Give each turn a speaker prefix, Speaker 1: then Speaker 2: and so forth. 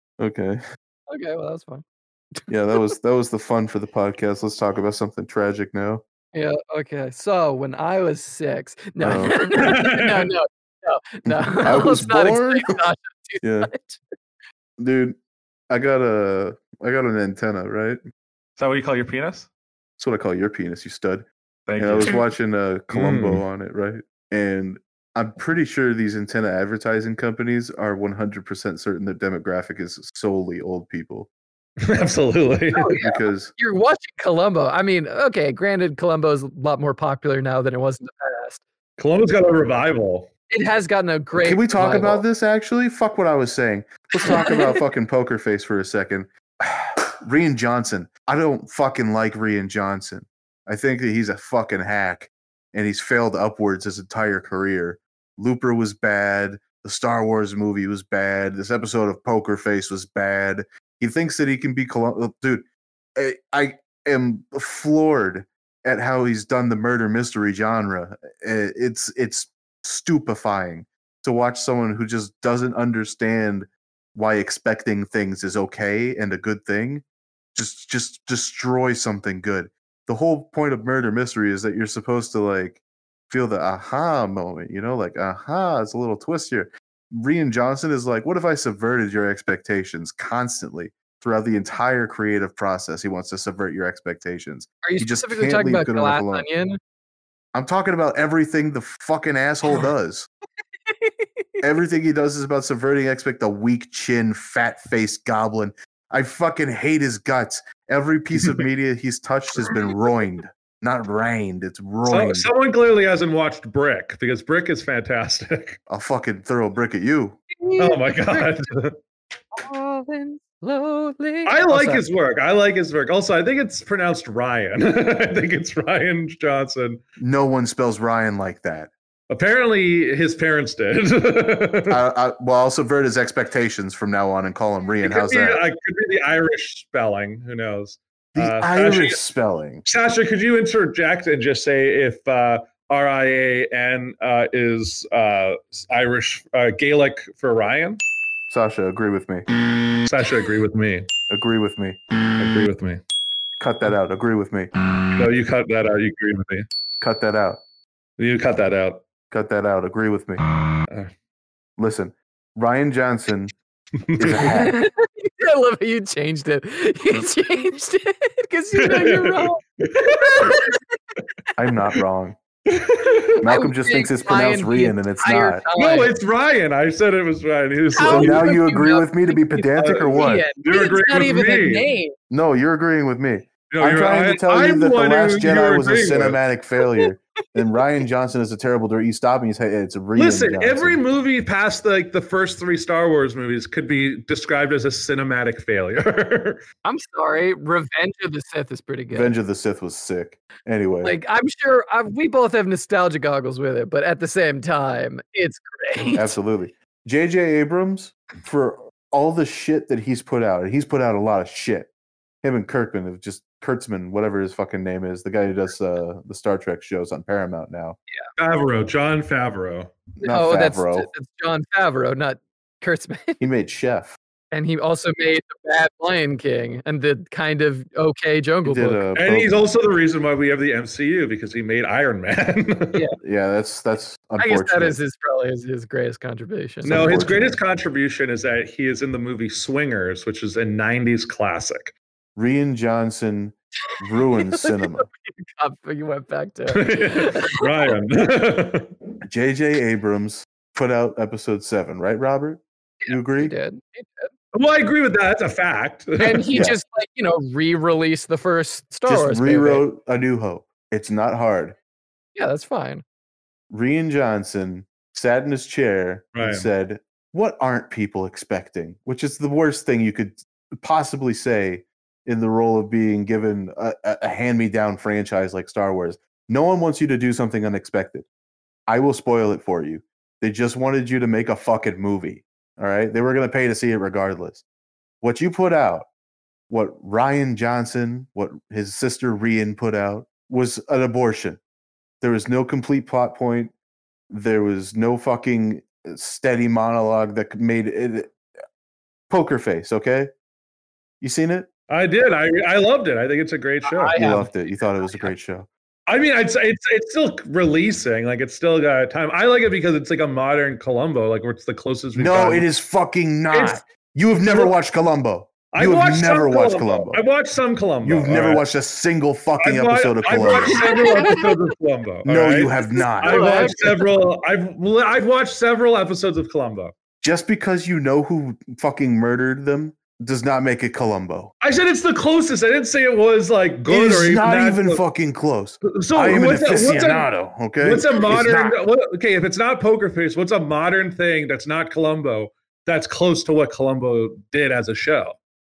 Speaker 1: Okay.
Speaker 2: Okay, well that's fun.
Speaker 1: Yeah, that was that was the fun for the podcast. Let's talk about something tragic now.
Speaker 2: Yeah. Okay. So when I was six, no,
Speaker 1: Oh.
Speaker 2: no, no, no, no, no.
Speaker 1: I was
Speaker 2: not
Speaker 1: born?
Speaker 2: explain Sacha too
Speaker 1: Yeah.
Speaker 2: much.
Speaker 1: Dude, I got a I got an antenna, right?
Speaker 3: Is that what you call your penis?
Speaker 1: That's what I call your penis, you stud.
Speaker 3: Thank
Speaker 1: and I was watching uh, Columbo
Speaker 3: Mm.
Speaker 1: on it, right? And I'm pretty sure these antenna advertising companies are 100% certain their demographic is solely old people
Speaker 3: Absolutely.
Speaker 2: Oh, yeah.
Speaker 1: because
Speaker 2: You're watching Columbo. I mean, okay, granted, Columbo is a lot more popular now than it was in the past.
Speaker 3: Columbo's got a revival.
Speaker 2: It has gotten a great.
Speaker 1: can we talk
Speaker 2: revival.
Speaker 1: about this actually? Fuck what I was saying. Let's talk about fucking Poker Face for a second. Rian Johnson. I don't fucking like Rian Johnson. I think that he's a fucking hack and he's failed upwards his entire career. Looper was bad. The Star Wars movie was bad. This episode of Poker Face was bad. He thinks that he can be Colum- dude. I, I am floored at how he's done the murder mystery genre. Uh, It's it's stupefying to watch someone who just doesn't understand why expecting things is okay and a good thing just just destroy something good the whole point of murder mystery is that you're supposed to like feel the aha moment you know like aha it's a little twist here rian johnson is like what if i subverted your expectations constantly throughout the entire creative process he wants to subvert your expectations
Speaker 2: Are you
Speaker 1: just
Speaker 2: specifically
Speaker 1: can't
Speaker 2: talking about Glass. Onion?
Speaker 1: i'm talking about everything the fucking asshole does Everything he does is about subverting expect the weak chin, fat faced goblin. I fucking hate his guts. Every piece of media he's touched has been ruined. Not rained, it's
Speaker 3: So, someone clearly hasn't watched Brick because Brick is fantastic.
Speaker 1: I'll fucking throw a brick at you.
Speaker 3: Oh my god.
Speaker 2: Falling slowly.
Speaker 3: I like
Speaker 2: sorry.
Speaker 3: his work. I like his work. Also, I think it's pronounced Ryan. I think it's Ryan Johnson.
Speaker 1: No one spells Ryan like that.
Speaker 3: Apparently, his parents did.
Speaker 1: I, I, well, I'll subvert his expectations from now on and call him
Speaker 3: Ryan.
Speaker 1: How's
Speaker 3: be,
Speaker 1: that?
Speaker 3: I could be the Irish spelling. Who knows?
Speaker 1: The
Speaker 3: uh,
Speaker 1: Irish
Speaker 3: actually-
Speaker 1: spelling.
Speaker 3: Sacha, could you interject and just say if uh, R I A N uh, is uh, Irish uh, Gaelic for Ryan?
Speaker 1: Sacha, agree with me.
Speaker 3: Sacha, agree with me.
Speaker 1: Agree with me.
Speaker 3: Agree with me.
Speaker 1: Cut that out. Agree with me.
Speaker 3: No, you cut that out. You agree with me.
Speaker 1: Cut that out.
Speaker 3: You cut that out.
Speaker 1: Cut that out. Agree with me.
Speaker 3: Uh.
Speaker 1: Listen, Ryan Johnson is a hack.
Speaker 2: I love how you changed it. You changed it because you know you're wrong.
Speaker 1: I'm not wrong. Malcolm just thinks it's pronounced Ryan and it's
Speaker 2: entire
Speaker 1: not.
Speaker 3: no, it's Ryan. I said it was Ryan. He was
Speaker 1: So now you
Speaker 2: you
Speaker 1: agree with me to be pedantic or what?
Speaker 3: You're
Speaker 2: Rian's
Speaker 3: agreeing
Speaker 2: not
Speaker 3: with
Speaker 2: even a
Speaker 3: me.
Speaker 2: name.
Speaker 1: No, you're agreeing with me.
Speaker 3: no,
Speaker 1: I'm trying
Speaker 3: right.
Speaker 1: to tell you
Speaker 3: I'm
Speaker 1: that The Last Jedi was a
Speaker 3: agreeing with.
Speaker 1: cinematic failure. And Ryan Johnson is a terrible director. You stop me and say, hey, it's a Rian
Speaker 3: Listen,
Speaker 1: Johnson.
Speaker 3: every movie past like the first three Star Wars movies could be described as a cinematic failure.
Speaker 2: I'm sorry. Revenge of the Sith is pretty good.
Speaker 1: Revenge of the Sith was sick. Anyway,
Speaker 2: Like I'm sure I, we both have nostalgia goggles with it, but at the same time, it's great.
Speaker 1: absolutely. J.J. Abrams, for all the shit that he's put out, and he's put out a lot of shit. Him and Kirkman have just Kurtzman, whatever his fucking name is, the guy who does uh, the Star Trek shows on Paramount now.
Speaker 3: Yeah, Favreau, Jon Favreau.
Speaker 1: Not
Speaker 2: oh,
Speaker 1: Favreau.
Speaker 2: that's Jon Favreau, not Kurtzman.
Speaker 1: He made Chef.
Speaker 2: And he also made the Bad Lion King and the kind of okay Jungle
Speaker 1: did
Speaker 2: Book.
Speaker 1: a
Speaker 3: And he's also the reason why we have the MCU because he made Iron Man.
Speaker 2: Yeah.
Speaker 1: yeah, that's that's
Speaker 2: I guess that is his probably his, his greatest contribution.
Speaker 3: no, his greatest contribution is that he is in the movie Swingers, which is a 90s classic.
Speaker 1: Rian Johnson ruined cinema.
Speaker 2: You went back to
Speaker 3: Ryan.
Speaker 1: J.J. Abrams put out episode seven, right, Robert? You
Speaker 2: he
Speaker 1: agree?
Speaker 2: did. He
Speaker 3: well, I agree with that. That's a fact.
Speaker 2: And he
Speaker 1: Yeah.
Speaker 2: just like, you know, re-released the first Star Wars.
Speaker 1: Just
Speaker 2: movie.
Speaker 1: rewrote A New Hope. It's not hard.
Speaker 2: Yeah, that's fine.
Speaker 1: Rian Johnson sat in his chair
Speaker 3: Right.
Speaker 1: and said, What aren't people expecting? Which is the worst thing you could possibly say in the role of being given a, a- hand me down franchise like Star Wars. No one wants you to do something unexpected. I will spoil it for you. They just wanted you to make a fucking movie. All right. They were going to pay to see it regardless. What you put out, what Ryan Johnson, what his sister Rian put out, was an abortion. There was no complete plot point. There was no fucking steady monologue that made it. Uh, poker face, okay? You seen it?
Speaker 3: I did. I I loved it. I think it's a great show.
Speaker 2: I
Speaker 1: You
Speaker 2: haven't.
Speaker 1: loved it. You thought it was a great show.
Speaker 3: I mean, it's it's it's still releasing. Like it's still got time. I like it because it's like a modern Columbo. Like it's the closest. We've
Speaker 1: No,
Speaker 3: gotten.
Speaker 1: it is fucking not.
Speaker 3: It's-
Speaker 1: You have never watched Columbo.
Speaker 3: I
Speaker 1: you have
Speaker 3: watched some
Speaker 1: never watched Columbo.
Speaker 3: I watched some Columbo.
Speaker 1: You've
Speaker 3: all
Speaker 1: never
Speaker 3: right?
Speaker 1: watched a single fucking
Speaker 3: I've wa-
Speaker 1: episode of Columbo.
Speaker 3: I've watched several episodes of Columbo. all
Speaker 1: No, you have not.
Speaker 3: I've watched several. I've I've watched several episodes of Columbo.
Speaker 1: Just because you know who fucking murdered them does not make it Columbo.
Speaker 3: I said it's the closest. I didn't say it was like
Speaker 1: It
Speaker 3: good or
Speaker 1: is
Speaker 3: even
Speaker 1: not even
Speaker 3: close.
Speaker 1: fucking close.
Speaker 3: So
Speaker 1: I am an
Speaker 3: what's a, what's a,
Speaker 1: aficionado. okay,
Speaker 3: what's a modern?
Speaker 1: not.
Speaker 3: What, okay, if it's not Poker Face, what's a modern thing that's not Columbo? That's close to what Columbo did as a show.